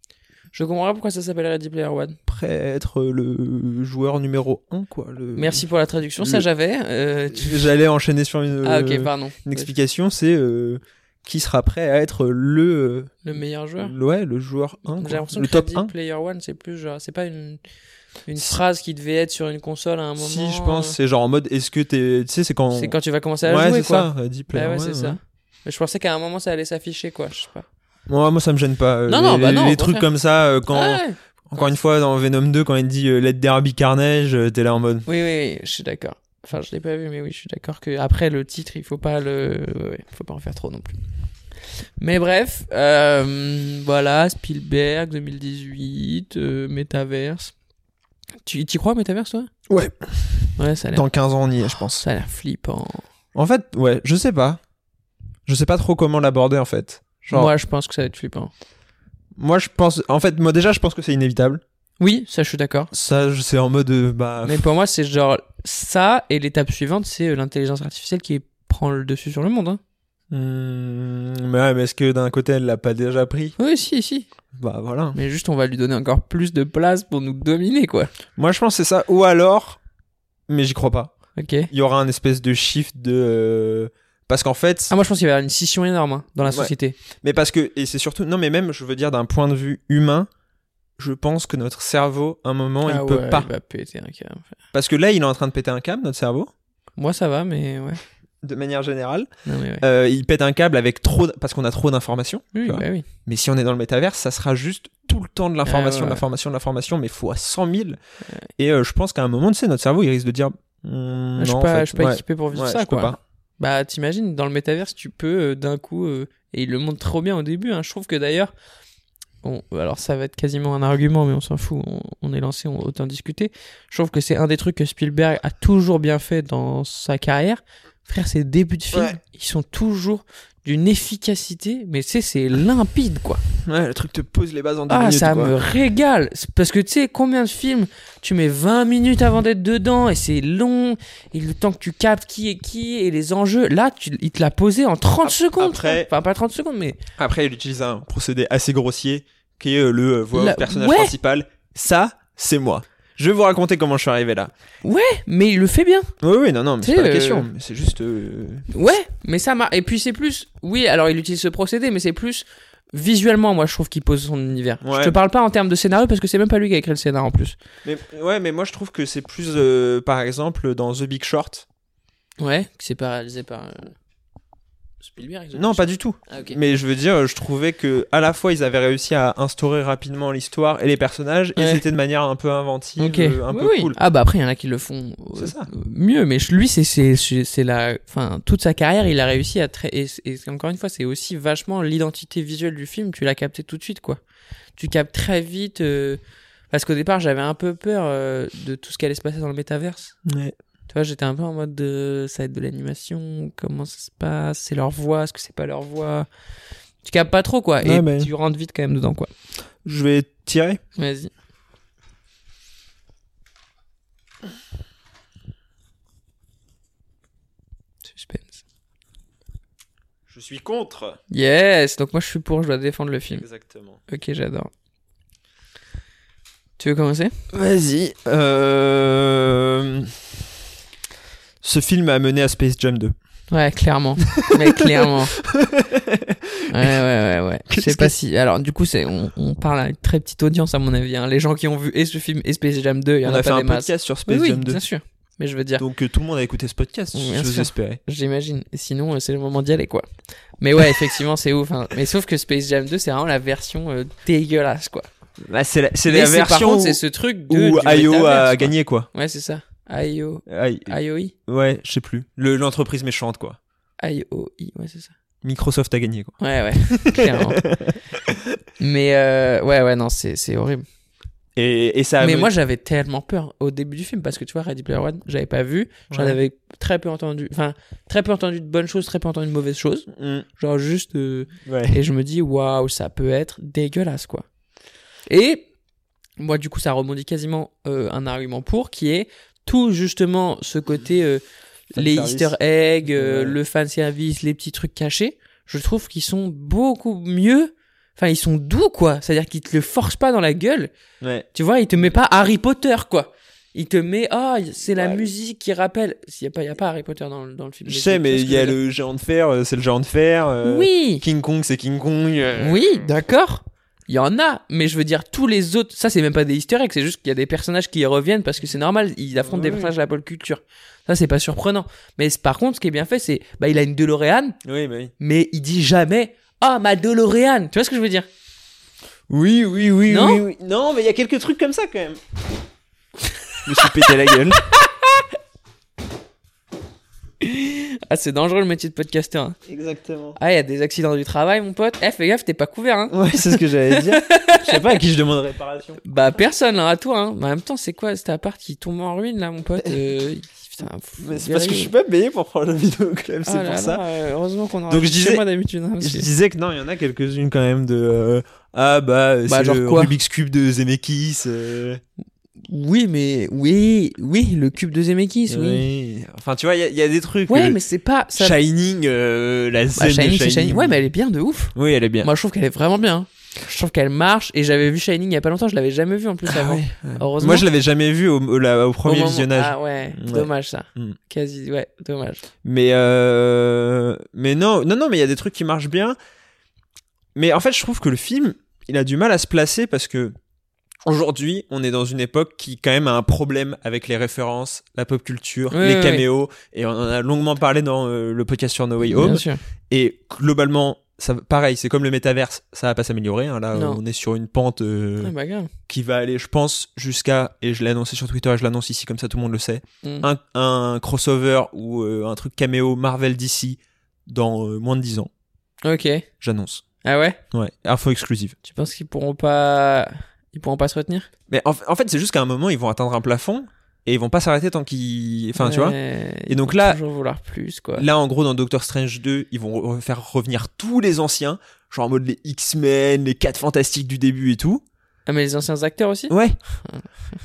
Je comprends pas pourquoi ça s'appelle Ready Player One. Après être le joueur numéro 1, quoi. le- Merci pour la traduction, ça Le- j'avais. euh, tu- J'allais enchaîner sur une, euh, Ah ok, pardon. une explication, c'est euh, qui sera prêt à être le euh, Le meilleur joueur. Ouais, le joueur 1. J'ai l'impression le que top top 1. Player One, c'est plus genre, c'est pas une, une Si- phrase qui devait être sur une console à un moment. euh, Si, je pense, c'est genre en mode, est-ce que t'es. Tu sais, c'est quand. C'est quand tu vas commencer à Ouais, jouer c'est quoi. ça, euh, Deep Ah Player, ouais, ouais, c'est ouais. ça. Mais je pensais qu'à un moment ça allait s'afficher quoi, je sais pas. Moi, moi, ça me gêne pas. euh, Non, les, non, bah les- non, au les trucs contraire. comme ça, euh, quand. Ah ouais. Encore une fois, dans Venom 2, quand il dit euh, Let there be carnage, euh, t'es là en mode. Oui, oui, oui, je suis d'accord. Enfin, je l'ai pas vu, mais oui, je suis d'accord que après le titre, il faut pas le, ouais, ouais, faut pas en faire trop non plus. Mais bref, euh, voilà, Spielberg 2018, euh, Metaverse. Tu t'y crois au Metaverse, toi Ouais. Ouais, ça a l'air, Dans 15 ans, on y est, je pense. ça a l'air flippant. En fait, ouais, je sais pas. Je sais pas trop comment l'aborder, en fait. Genre, moi, Moi, je pense que ça va être flippant. je pense. En fait, moi, déjà, je pense que c'est inévitable. Oui, ça, je suis d'accord. Ça, je- c'est en mode. euh, bah. Mais pour moi, c'est genre ça, et l'étape suivante, c'est euh, l'intelligence artificielle qui prend le dessus sur le monde. Hein. hmm, mais ouais, mais est-ce que d'un côté, elle l'a pas déjà pris Oui, si, si. Bah, voilà. Mais juste, on va lui donner encore plus de place pour nous dominer, quoi. Moi, je pense que c'est ça. Ou alors, mais j'y crois pas. Ok. Il y aura un espèce de shift de. euh, Parce qu'en fait, Ah, moi je pense qu'il va y avoir une scission énorme hein, dans la Ouais. société. mais parce que et c'est surtout non, mais même je veux dire d'un point de vue humain, je pense que notre cerveau, à un moment, ah il peut ouais, pas. il va péter hein, un câble. Parce que là, il est en train de péter un câble, notre cerveau, Moi ça va, mais ouais. de manière générale. Non, mais ouais. Euh, il pète un câble avec trop d- parce qu'on a trop d'informations. oui, tu vois. bah oui. Mais si on est dans le métaverse, ça sera juste tout le temps de l'information, Ah ouais, ouais. de l'information, de l'information, mais fois 100 000. Et euh, je pense qu'à un moment, tu sais, notre cerveau, il risque de dire. Hmm, je suis non, en pas, fait, je suis pas ouais. équipé pour vivre Ouais, ça, je peux quoi. pas. Bah, t'imagines, dans le métaverse, tu peux euh, d'un coup. euh, et il le montre trop bien au début. hein. Je trouve que d'ailleurs. Bon, alors ça va être quasiment un argument, mais on s'en fout. On, on est lancé, on, autant discuter. Je trouve que c'est un des trucs que Spielberg a toujours bien fait dans sa carrière. Frère, ses débuts de film, Ouais. ils sont toujours d'une efficacité, mais tu sais, c'est limpide, quoi. Ouais, le truc te pose les bases en deux Ah, minutes, ça quoi. me régale C'est Parce que tu sais, combien de films tu mets 20 minutes avant d'être dedans et c'est long, et le temps que tu captes qui est qui et les enjeux, là, tu, il te l'a posé en 30 secondes. après- quoi. Enfin, pas 30 secondes, mais Après, il utilise un procédé assez grossier qui est euh, le euh, voix au La- personnage ouais. principal. Ça, c'est moi. Je vais vous raconter comment je suis arrivé là. mais il le fait bien. Oui, oui, non, non, mais c'est Tu sais, pas la euh, question. C'est juste. euh, Ouais, mais ça marche. Et puis c'est plus, oui, alors il utilise ce procédé, mais c'est plus visuellement, moi, je trouve qu'il pose son univers. Ouais. Je te parle pas en termes de scénario parce que c'est même pas lui qui a écrit le scénario en plus. Mais, ouais, mais moi, je trouve que c'est plus, euh, par exemple, dans The Big Short. Ouais, c'est pas réalisé par euh, Spielberg. ils ont Non, dit pas du tout. ça. Ah, ok. Mais je veux dire, euh, je trouvais que à la fois, ils avaient réussi à instaurer rapidement l'histoire et les personnages, et Ouais. c'était de manière un peu inventive, Ok. euh, un Oui, peu oui. cool. Ah bah après il y en a qui le font euh, C'est ça. euh, mieux, mais je- lui c'est c'est c'est c'est la, enfin toute sa carrière il a réussi à très et, et encore une fois c'est aussi vachement l'identité visuelle du film, tu l'as capté tout de suite quoi. Tu captes très vite euh, parce qu'au départ j'avais un peu peur euh, de tout ce qui allait se passer dans le métaverse. Tu vois j'étais un peu en mode de, ça va être de l'animation, comment ça se passe, c'est leur voix, est-ce que c'est pas leur voix. Tu captes pas trop quoi Ouais, et mais- tu rentres vite quand même dedans quoi. Je vais tirer. Vas-y. Suspense. Je suis contre. Yes, donc moi je suis pour, je dois défendre le film. Exactement. Ok, j'adore. Tu veux commencer Vas-y. Euh, Ce film a mené à Space Jam 2. Ouais, clairement. Mais clairement. Ouais, ouais, ouais, ouais. Je Qu'est-ce sais pas que- si. Alors, du coup, c'est on, on parle à une très petite audience, à mon avis. hein. Les gens qui ont vu et ce film et Space Jam 2, il y en On a, a pas fait un des masses. podcast sur Oui, Space oui, Jam 2. bien sûr. Mais je veux dire. Donc euh, tout le monde a écouté ce podcast, Oui, je bien vous sûr. espérais. J'imagine. Et sinon, euh, c'est le moment d'y aller, quoi. Mais ouais, effectivement, c'est ouf. hein. Mais sauf que Space Jam 2, c'est vraiment la version euh, dégueulasse, quoi. c'est la, Mais Bah, c'est par contre, c'est ce truc de, où du IO métaverse, quoi. Ah a gagné quoi. Ouais, c'est ça. IO, I- IOI, ouais, je sais plus. Le- L'entreprise méchante quoi. IOI, ouais, c'est ça. Microsoft a gagné quoi. Ouais, ouais, clairement. Mais euh, ouais, ouais, non, c'est c'est horrible. Et, et ça a Mais mené- moi, j'avais tellement peur au début du film parce que tu vois, Ready Player One, j'avais pas vu. J'en Ouais. avais très peu entendu. Enfin, très peu entendu de bonnes choses, très peu entendu de mauvaises choses. Mm, Genre juste. euh, ouais. Et je me dis, waouh, ça peut être dégueulasse, quoi. Et moi, du coup, ça rebondit quasiment euh, un argument pour, qui est tout justement ce côté euh, Fan les service. easter eggs, euh, Ouais. le fan service, les petits trucs cachés. Je trouve qu'ils sont beaucoup mieux. Enfin, ils sont doux, quoi. C'est-à-dire qu'ils te le forcent pas dans la gueule. Ouais. Tu vois, il te met pas Harry Potter, quoi. Il te met, ah, c'est la Ouais. musique qui rappelle. S'il y a pas, il y a pas Harry Potter dans, le- dans le film. Je sais, tu vois mais ce que il y je a veux dire le géant de fer, euh, c'est le géant de fer. euh, Oui. King Kong, c'est King Kong. euh, Oui, d'accord. Il y en a, mais je veux dire, tous les autres, ça c'est même pas des easter eggs, c'est juste qu'il y a des personnages qui y reviennent parce que c'est normal, ils affrontent des Ouais. personnages de la pop culture. Ça c'est pas surprenant. Mais c'est- par contre, ce qui est bien fait, c'est, bah il a une DeLorean, Oui, bah oui. mais il dit jamais, ah ma DeLorean, tu vois ce que je veux dire Oui, oui, oui, Non oui, oui. Non, mais il y a quelques trucs comme ça quand même. Je me suis pété la gueule. Ah c'est dangereux le métier de podcasteur. hein. Exactement. Ah il y a des accidents du travail mon pote. Eh fais gaffe, t'es pas couvert. Hein. Ouais, c'est ce que j'allais dire. Je sais pas à qui je demande réparation. Bah personne hein, à toi. Hein. Mais en même temps, c'est quoi cet appart qui tombe en ruine là mon pote Euh, Putain, faut Mais c'est y parce que aller. je suis pas payé pour prendre le vidéo club, Ah c'est là pour ça. là, euh, heureusement qu'on en Donc, je reste chez disais- moi d'habitude. hein, parce Je que- disais que non, il y en a quelques-unes quand même de. euh, ah bah, c'est Bah, genre le quoi Rubik's Cube de Zemeckis. euh, Oui, mais oui, oui, le cube de Zemeckis, oui. oui. Enfin, tu vois, il y a- il y, a des trucs. Ouais, euh, mais c'est pas ça. Shining, euh, la Bah, scène Shining, de c'est Shining. Shining. Ouais, mais elle est bien de ouf. Oui, elle est bien. Moi, je trouve qu'elle est vraiment bien. Je trouve qu'elle marche et j'avais vu Shining il y a pas longtemps. Je l'avais jamais vu en plus Ah avant. ouais. Heureusement. Moi, je l'avais jamais vu au, au- la- au Au premier moment- visionnage. Ah ouais, Ouais. dommage ça. Hmm. Quasi, ouais, dommage. Mais euh, mais non, non, non, mais il y a des trucs qui marchent bien. Mais en fait, je trouve que le film, il a du mal à se placer parce que aujourd'hui, on est dans une époque qui quand même a un problème avec les références, la pop culture, Oui, les oui, caméos, et on en a longuement parlé dans euh, le podcast sur No Way Home. Bien sûr. Et globalement, ça, pareil, c'est comme le métaverse, ça va pas s'améliorer. hein. Là, Non. on est sur une pente euh, Ah, bah, grave. qui va aller, je pense, jusqu'à, et je l'ai annoncé sur Twitter et je l'annonce ici, comme ça tout le monde le sait, Mm. un, un crossover ou euh, un truc caméo Marvel DC dans euh, moins de 10 ans. Ok. J'annonce. Ah ouais Ouais, info exclusive. Tu penses qu'ils pourront pas. Ils pourront pas se retenir Mais en, en fait, c'est juste qu'à un moment, ils vont atteindre un plafond et ils vont pas s'arrêter tant qu'ils. Enfin, tu vois. Et Et donc là- Toujours vouloir plus, quoi. Là, en gros, dans Doctor Strange 2, ils vont re- faire revenir tous les anciens, genre en mode les X-Men, les 4 Fantastiques du début et tout. Ah, mais les anciens acteurs aussi Ouais,